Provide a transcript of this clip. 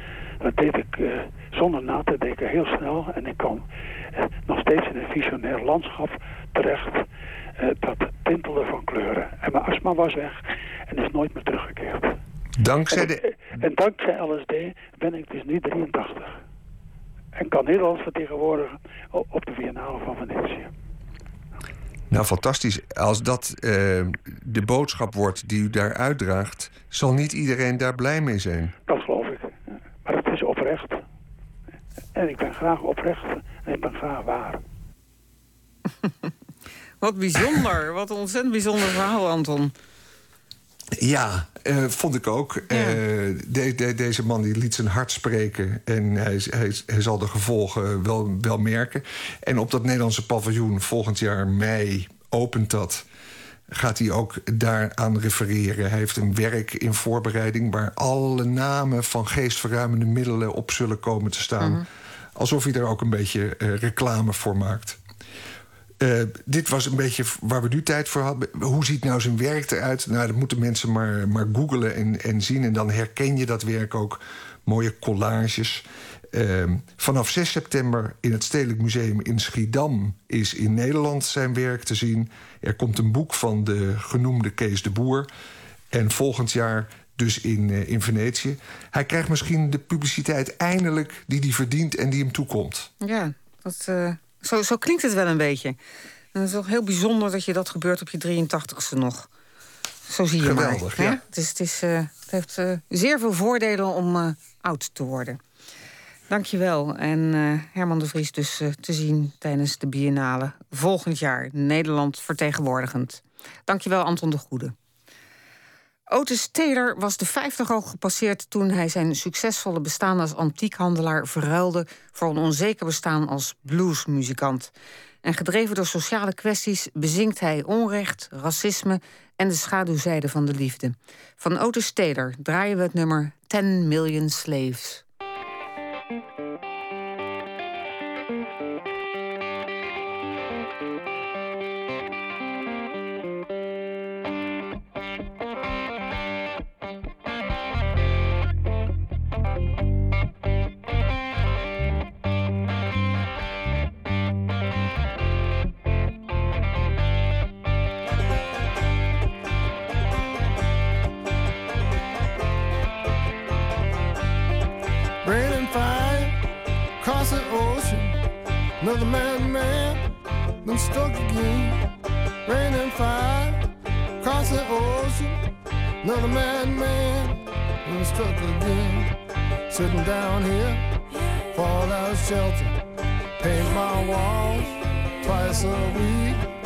Dat deed ik eh, zonder na te denken heel snel. En ik kwam eh, nog steeds in een visionair landschap terecht. dat tintelde van kleuren. En mijn astma was weg en is nooit meer teruggekeerd. Dankzij en, de... ik- en dankzij LSD ben ik dus nu 83. En kan Nederland vertegenwoordigen op de Biennale van Venetië. Nou, fantastisch. Als dat eh, de boodschap wordt die u daar uitdraagt... zal niet iedereen daar blij mee zijn. Dat geloof ik. Maar het is oprecht. En ik ben graag oprecht en ik ben graag waar. Wat bijzonder. Wat een ontzettend bijzonder verhaal, Anton. Ja, eh, vond ik ook. Eh, de- de- deze man die liet zijn hart spreken. En hij, hij, hij zal de gevolgen wel, wel merken. En op dat Nederlandse paviljoen volgend jaar mei opent dat. Gaat hij ook daaraan refereren. Hij heeft een werk in voorbereiding... waar alle namen van geestverruimende middelen op zullen komen te staan. Mhm. Alsof hij er ook een beetje eh, reclame voor maakt. Eh, dit was een beetje waar we nu tijd voor hadden. Hoe ziet nou zijn werk eruit? Nou, dat moeten mensen maar, maar googlen en, en zien. En dan herken je dat werk ook. Mooie collages. Ehm, vanaf 6 september in het Stedelijk Museum in Schiedam... is in Nederland zijn werk te zien. Er komt een boek van de genoemde Kees de Boer. En volgend jaar dus in, eh, in Venetië. Hij krijgt misschien de publiciteit eindelijk die hij verdient en die hem toekomt. Ja, dat, eh, zo, zo klinkt het wel een beetje. En het is toch heel bijzonder dat je dat gebeurt op je 83ste nog. Zo zie je Geweldig, maar. hè? ja. Het, is, het, is, eh, het heeft eh, zeer veel voordelen om eh, oud te worden. Dankjewel. En Herman de Vries dus te zien tijdens de Biennale volgend jaar. Nederland vertegenwoordigend. Dankjewel Anton de Goede. Otis Taylor was de 50 al gepasseerd toen hij zijn succesvolle bestaan als antiekhandelaar verruilde voor een onzeker bestaan als bluesmuzikant. En gedreven door sociale kwesties bezinkt hij onrecht, racisme en de schaduwzijde van de liefde. Van Otis Taylor draaien we het nummer 10 Million Slaves. Sitting down here, fallout shelter. Paint my walls twice a week.